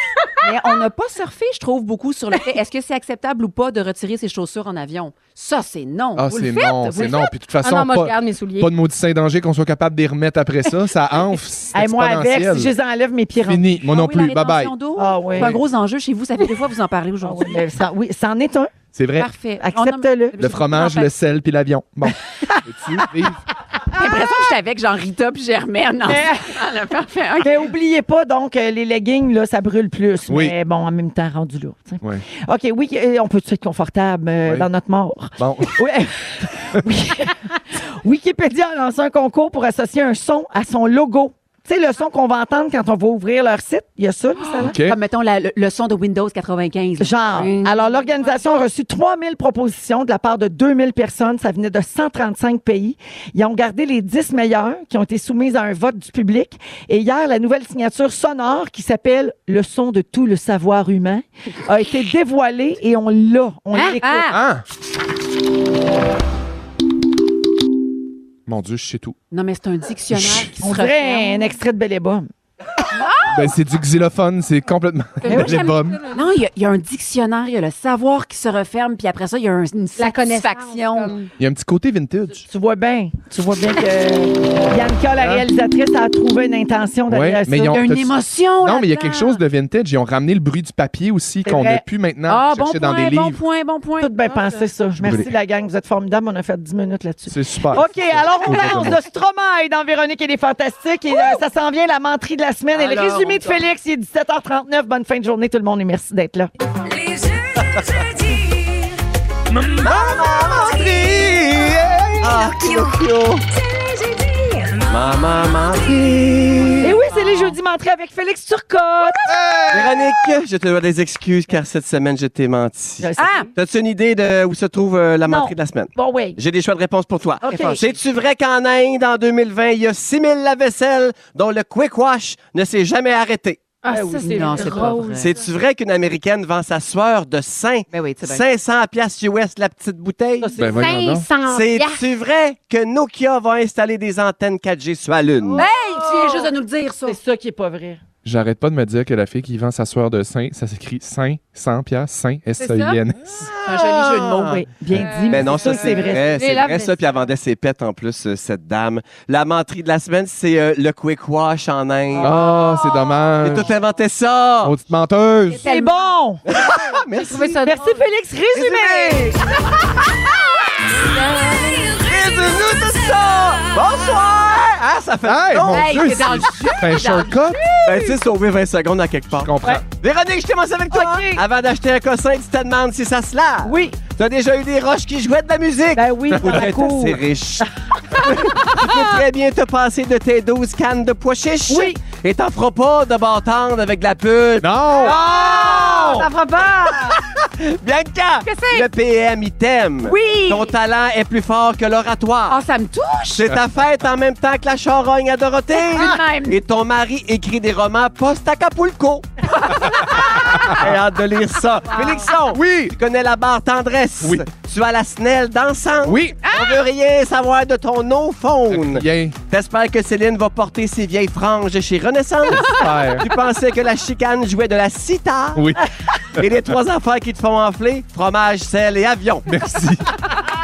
Mais on n'a pas surfé, je trouve, beaucoup sur le fait est-ce que c'est acceptable ou pas de retirer ses chaussures en avion? Ça, c'est non. Ah, Vous le c'est faites? non, Vous c'est le non. faites? Puis de toute Ah façon, non, moi, je pas, garde mes souliers. pas de maudit saint danger qu'on soit capable de les remettre après ça. Ça enfle, c'est Hey, moi, avec, exponentiel. si je les enlève, mes pieds rentrent. Fini, moi Ah non oui, la plus. Bye bye. rétention d'eau, Ah oui. C'est un gros enjeu chez vous. Ça fait deux fois que vous en parlez Ah oui, aujourd'hui. mais ça- oui, c'en est un. C'est vrai. Parfait. Accepte-le. Le fromage, le sel, puis l'avion. Bon. Veux-tu vivre? J'ai l'impression que je suis avec Jean-Rita puis Germaine. Mais- ensemble. Parfait. ok. Mais oubliez pas, donc, euh, les leggings, là, ça brûle plus. Oui. Mais bon, en même temps, rendu lourd. tu sais. Ouais. OK, oui, euh, on peut être confortable euh, Oui. dans notre mort. Bon. Ouais. Oui. Wikipédia a lancé un concours pour associer un son à son logo. Tu sais, le son qu'on va entendre quand on va ouvrir leur site. Il y a ça, ça OK. Comme, mettons, la- le, le son de Windows 95. là. Genre. Oui. Alors, l'organisation a reçu 3000 propositions de la part de 2000 personnes. Ça venait de 135 pays. Ils ont gardé les 10 meilleures qui ont été soumises à un vote du public. Et hier, la nouvelle signature sonore qui s'appelle Le son de tout le savoir humain a été dévoilée et on l'a. On Ah, l'écoute. Hein? Mon Dieu, je sais tout. Non, mais c'est un dictionnaire qui On se dirait un referme. extrait de Bellébum. Ben, c'est du xylophone, c'est complètement Mais moi, des j'aime bombes. Non, il y a- il y, a un dictionnaire, il y a le savoir qui se referme, puis après ça, il y a un- une Ah, satisfaction. La connaissance, comme- Il y a un petit côté vintage. Tu vois bien. Tu vois bien que Bianca, Hein? la réalisatrice, a trouvé une intention derrière Ouais, mais ça. ils ont- Il y a une T'as-tu- émotion. Non, mais il y a là-dedans. quelque chose de vintage. Ils ont ramené le bruit du papier aussi C'est qu'on vrai. n'a plus maintenant. Ah, chercher bon point, dans des bon livres. point, bon point. Tout bien pensé, ça. Merci, brûlé. la gang. Vous êtes formidables. On a fait 10 minutes là-dessus. C'est Oh, super. OK, alors on Au revoir. lance le Stromae dans Véronique et les Fantastiques. Et euh, ça s'en vient, la menterie de la semaine. et le Alors, résumé de on- Félix, il est 17h39. Bonne fin de journée, tout le monde, et merci d'être là. Les jeux de jeudi. Maman, André! Ah, Pinocchio. C'est les jeudis. Maman, maman. Et oui, c'est les jeudis mentrés avec Félix Turcotte. Véronique, je te dois des excuses car cette semaine, je t'ai menti. Je le sais. Ah, T'as-tu une idée de où se trouve euh, la mentrée de la semaine? Bon, oui. J'ai des choix de réponse pour toi. Ok. C'est-tu vrai qu'en Inde, en 2020, il y a 6000 lave-vaisselle dont le quick wash ne s'est jamais arrêté? Ah, ça, c'est Non, c'est pas vrai. C'est-tu vrai qu'une Américaine vend sa sueur de sein? oui, c'est bien. 500 piastres US la petite bouteille? Ben, voyons donc. 500 C'est-tu vrai que Nokia va installer des antennes 4G sur la Lune? Hey, tu viens juste de nous le dire, ça. C'est ça qui est pas vrai. J'arrête pas de me dire que la fille qui vend sa soeur de sein, ça s'écrit sain, 100 piastres, sain, s i n Un joli jeu de mots, oui. Bien Mais dit. Ah. Ben non, ça, sûr que c'est vrai. Les C'est vrai, lave-vaisselle. ça. Puis elle vendait ses pets en plus, euh, cette dame. La menterie de la semaine, c'est euh, le quick wash en Inde. Ah, c'est dommage. Et tout inventé ça. Maudite menteuse. C'est bon! Ah, Merci. Merci, Félix. Résumé! Résumé tout ça! Bonsoir! Ah, ça fait Hey, long. mon Dieu, c'est c'est un shortcut. Ben, tu sais, sauver 20 secondes à quelque part. Je comprends. Véronique, je commence avec toi. Ah, Avant d'acheter un cossin, tu te demandes si ça se lave. Oui. T'as déjà eu des roches qui jouaient de la musique. Ben oui, Tu dans la pourrais être cour. assez riche. tu peux très bien te passer de tes 12 cannes de pois chiches. Oui. Et t'en feras pas de bâtande avec de la pute. Non! Non! Ça fera pas! Bianca! Le PM, il t'aime. Oui. Ton talent est plus fort que l'oratoire. Ah, ça me touche. C'est ta fête en même temps que la charogne à Dorothée. Et ton mari écrit des romans post-Acapulco. J'ai hâte de lire ça. Félixon, Oui. tu connais la barre tendresse. Oui. Tu as la snelle d'ensemble. Oui. On veut rien savoir de ton no phone. Bien. T'espères que Céline va porter ses vieilles franges chez Renaissance. Super. tu pensais que la chicane jouait de la sitar. Oui. Et les trois affaires qui te font enfler, fromage, sel et avion. Merci.